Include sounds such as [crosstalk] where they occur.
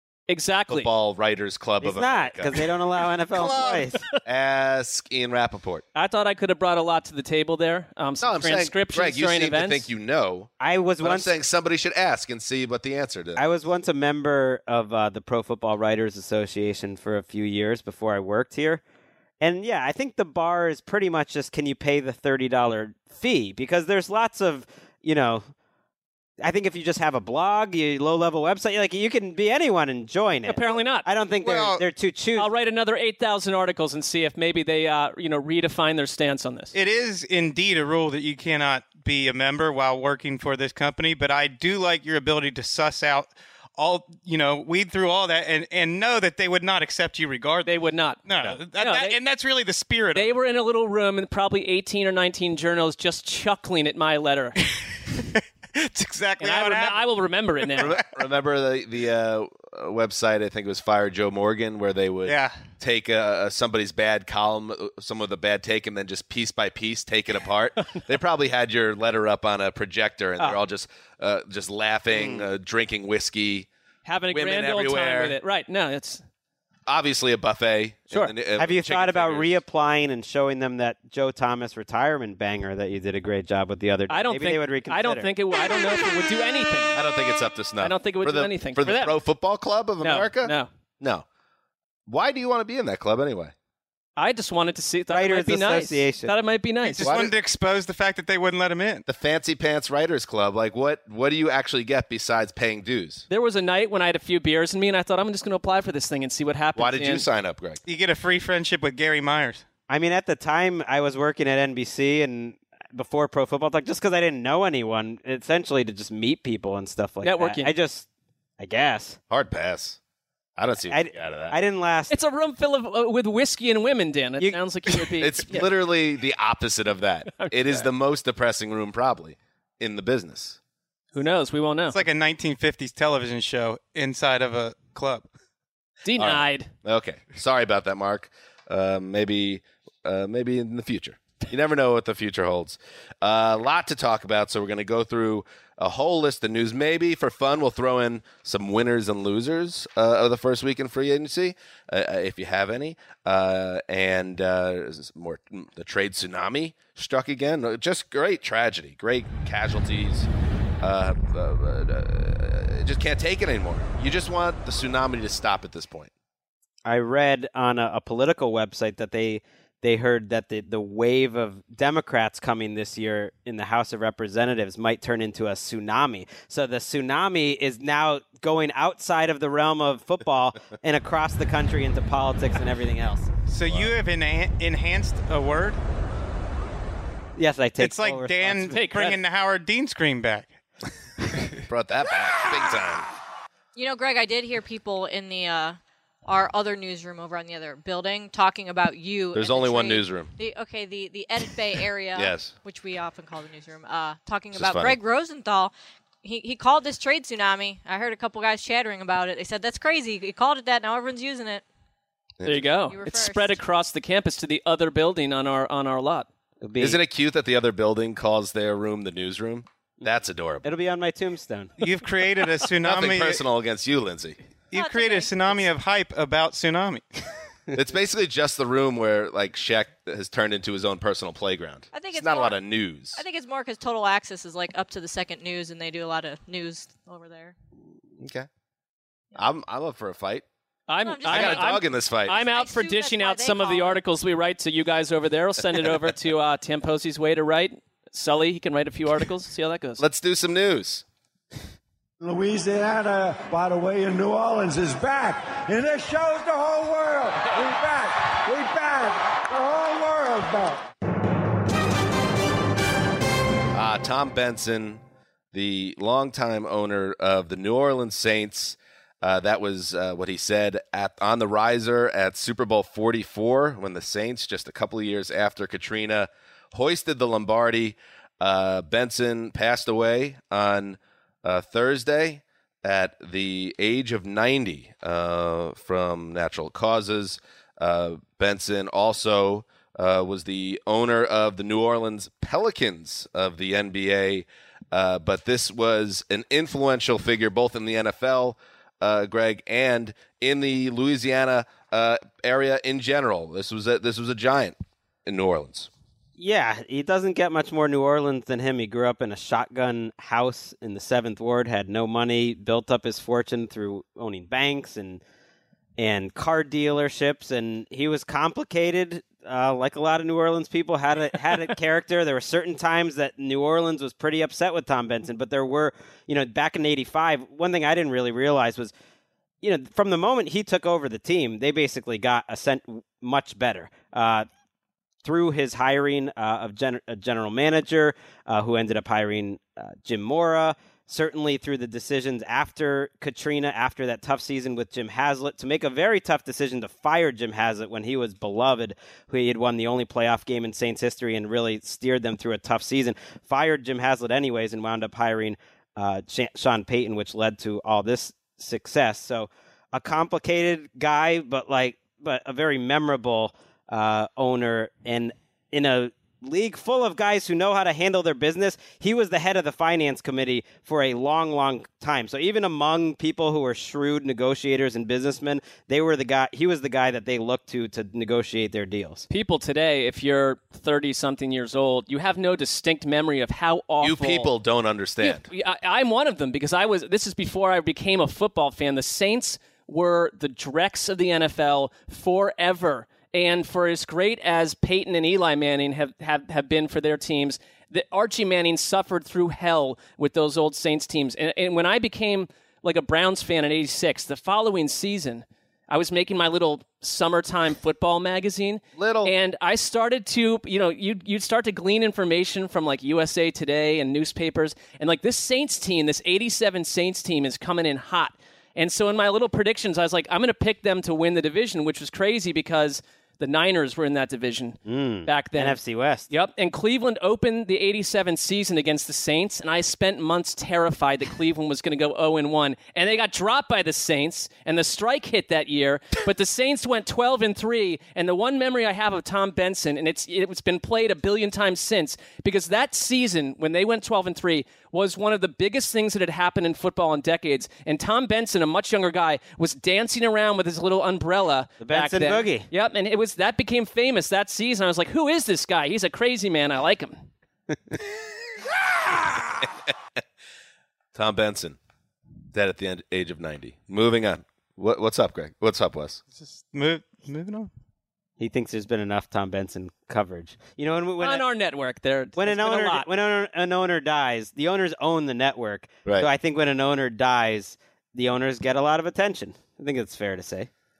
Exactly. Football Writers Club He's of not America. because they don't allow [laughs] NFL Club. employees. Ask Ian Rapoport. I thought I could have brought a lot to the table there. Um, No, some I'm saying, transcriptions Gregg, you during seem events. to think you know. I was But I'm once saying somebody should ask and see what the answer is. I was once a member of uh, the Pro Football Writers Association for a few years before I worked here. And yeah, I think the bar is pretty much just can you pay the $30 fee? Because there's lots of, you know, I think if you just have a blog, you low level website, like you can be anyone and join it. Apparently not. I don't think Well, they're, they're too choosy. I'll write another eight thousand articles and see if maybe they, uh, you know, redefine their stance on this. It is indeed a rule that you cannot be a member while working for this company, but I do like your ability to suss out all, you know, weed through all that and, and know that they would not accept you regardless. They would not. no, that, No, that- they- and that's really the spirit They of were in a little room and probably 18 or 19 journals just chuckling at my letter. [laughs] It's exactly And I, how it rem- happened. I will remember it now. Remember the the uh, uh, website? I think it was Fire Joe Morgan, where they would Yeah. take uh, somebody's bad column, some of the bad take, and then just piece by piece take it apart. [laughs] they probably had your letter up on a projector, and they're all just uh, just laughing, uh, drinking whiskey. Having a Women grand old time with it. Right. No, it's Obviously, a buffet. Sure. and- and, uh, Have you thought about fingers. reapplying and showing them that Joe Thomas retirement banger that you did a great job with the other day? I don't Maybe think they would reconsider. I don't think it. would- I don't know if it would do anything. I don't think it's up to snuff. I don't think it would for do the, anything for for the them. Pro Football Club of No, America. no. no. Why do you want to be in that club anyway? I just wanted to see. Thought Writers it might be nice. Association. Thought it might be He nice. just Why wanted did- to expose the fact that they wouldn't let him in. The Fancy Pants Writers Club. Like, what? What do you actually get besides paying dues? There was a night when I had a few beers in me, and I thought I'm just going to apply for this thing and see what happens. Why did you sign up, Gregg? You get a free friendship with Gary Myers. I mean, at the time, I was working at NBC and before Pro Football Talk, just because I didn't know anyone, essentially to just meet people and stuff like Networking. that. I just, I guess, Hard pass. I don't see I, out of that. I didn't last. It's a room full of uh, with whiskey and women, Dan. It You- sounds like you would be. [laughs] It's yeah. literally the opposite of that. [laughs] It is the most depressing room probably in the business. Who knows? We won't know. It's like a 1950s television show inside of a club. Denied. Okay, sorry about that, Marc. Uh, maybe, uh, maybe in the future. You never know what the future holds. A lot to talk about, so we're going to go through a whole list of news. Maybe for fun, we'll throw in some winners and losers uh, of the first week in free agency, uh, uh, if you have any. Uh, and uh, more, the trade tsunami struck again. Just great tragedy, great casualties. Uh, uh, uh, just can't take it anymore. You just want the tsunami to stop at this point. I read on a, a political website that they they heard that the, the wave of Democrats coming this year in the House of Representatives might turn into a tsunami. So the tsunami is now going outside of the realm of football [laughs] and across the country into politics and everything else. So you have enha- enhanced a word? Yes, I take. it's like Dan. Take bringing credit. the Howard Dean scream back. [laughs] Brought that back big time. You know, Gregg, I did hear people in the uh, our other newsroom over on the other building talking about you. There's and the only one newsroom. The, okay, the the Edit Bay [laughs] area, Yes. which we often call the newsroom, uh, talking This about. Gregg Rosenthal. He, he called this trade tsunami. I heard a couple guys chattering about it. They said that's crazy. He called it that. Now everyone's using it. There you go. You it's first. spread across the campus to the other building on our on our lot. Be, Isn't it cute that the other building calls their room the newsroom? That's adorable. It'll be on my tombstone. You've created a tsunami. [laughs] Nothing tsunami. personal against you, Lindsay. You've created okay. a tsunami of hype about tsunami. [laughs] It's basically just the room where like Shaq has turned into his own personal playground. I think it's, it's not a lot of news. I think it's more because Total Access is like up to the second news, and they do a lot of news over there. okay, I'm I'm up for a fight. I'm, No, I'm just I I'm, got a I'm- dog in this fight. I'm out I for dishing out some of the call it. articles we write to you guys over there. I'll send it over to uh, Tim Posey's way to write. Sully, he can write a few articles. See how that goes. Let's do some news. Louisiana, by the way, in New Orleans is back. And this shows the whole world. We back. We back. The whole world's back. Uh, Tom Benson, the longtime owner of the New Orleans Saints. Uh, that was uh, what he said at on the riser at Super Bowl 44 when the Saints, just a couple of years after Katrina, hoisted the Lombardi. Uh, Benson passed away on uh, Thursday at the age of 90 uh, from natural causes. Uh, Benson also uh, was the owner of the New Orleans Pelicans of the NBA. Uh, but this was an influential figure both in the NFL, uh, Gregg, and in the Louisiana area in general. This was a, this was a giant in New Orleans. Yeah, he doesn't get much more New Orleans than him. He grew up in a shotgun house in the Seventh Ward, had no money, built up his fortune through owning banks and and car dealerships, and he was complicated. Uh, like a lot of New Orleans people had a had a [laughs] character. There were certain times that New Orleans was pretty upset with Tom Benson, but there were, you know, back in '85. One thing I didn't really realize was you know, from the moment he took over the team, they basically got a cent much better. Uh, through his hiring uh, of gen- a general manager, uh, who ended up hiring uh, Jim Mora, certainly through the decisions after Katrina, after that tough season with Jim Haslett, to make a very tough decision to fire Jim Haslett when he was beloved, who he had won the only playoff game in Saints history and really steered them through a tough season. Fired Jim Haslett anyways and wound up hiring uh, Sean Payton, which led to all this success. So a complicated guy, but like, but a very memorable uh, owner and in a league full of guys who know how to handle their business. He was the head of the finance committee for a long, long time. So even among people who are shrewd negotiators and businessmen, they were the guy. He was the guy that they looked to to negotiate their deals. People today, if you're 30 something years old, you have no distinct memory of how awful. You people don't understand. I, I'm one of them because I was. This is before I became a football fan. The Saints were the dregs of the NFL forever. And for as great as Peyton and Eli Manning have, have, have been for their teams, the Archie Manning suffered through hell with those old Saints teams. And, and when I became like a Browns fan in 86, the following season, I was making my little summertime football magazine. Little. And I started to, you know, you'd, you'd start to glean information from like USA Today and newspapers. And like this Saints team, this 87 Saints team is coming in hot. And so in my little predictions, I was like, I'm going to pick them to win the division, which was crazy because the Niners were in that division Mm. back then. NFC West. Yep. And Cleveland opened the 87 season against the Saints, and I spent months terrified that Cleveland was going to go 0 1. And they got dropped by the Saints, and the strike hit that year. But the Saints went 12 and 3. And the one memory I have of Tom Benson, and it's it's been played a billion times since, because that season when they went 12 and 3 was one of the biggest things that had happened in football in decades. And Tom Benson, a much younger guy, was dancing around with his little umbrella. The back Benson then. Boogie. Yep, and it was that became famous that season. I was like, "Who is this guy? He's a crazy man. I like him." [laughs] Tom Benson, dead at the end, age of 90. Moving on. What, what's up, Gregg? What's up, Wes? Just move, moving on. He thinks there's been enough Tom Benson coverage. You know, when, when On our network, there when an there's a owner lot. when owner, an owner dies, the owners own the network. Right. So I think when an owner dies, the owners get a lot of attention. I think it's fair to say.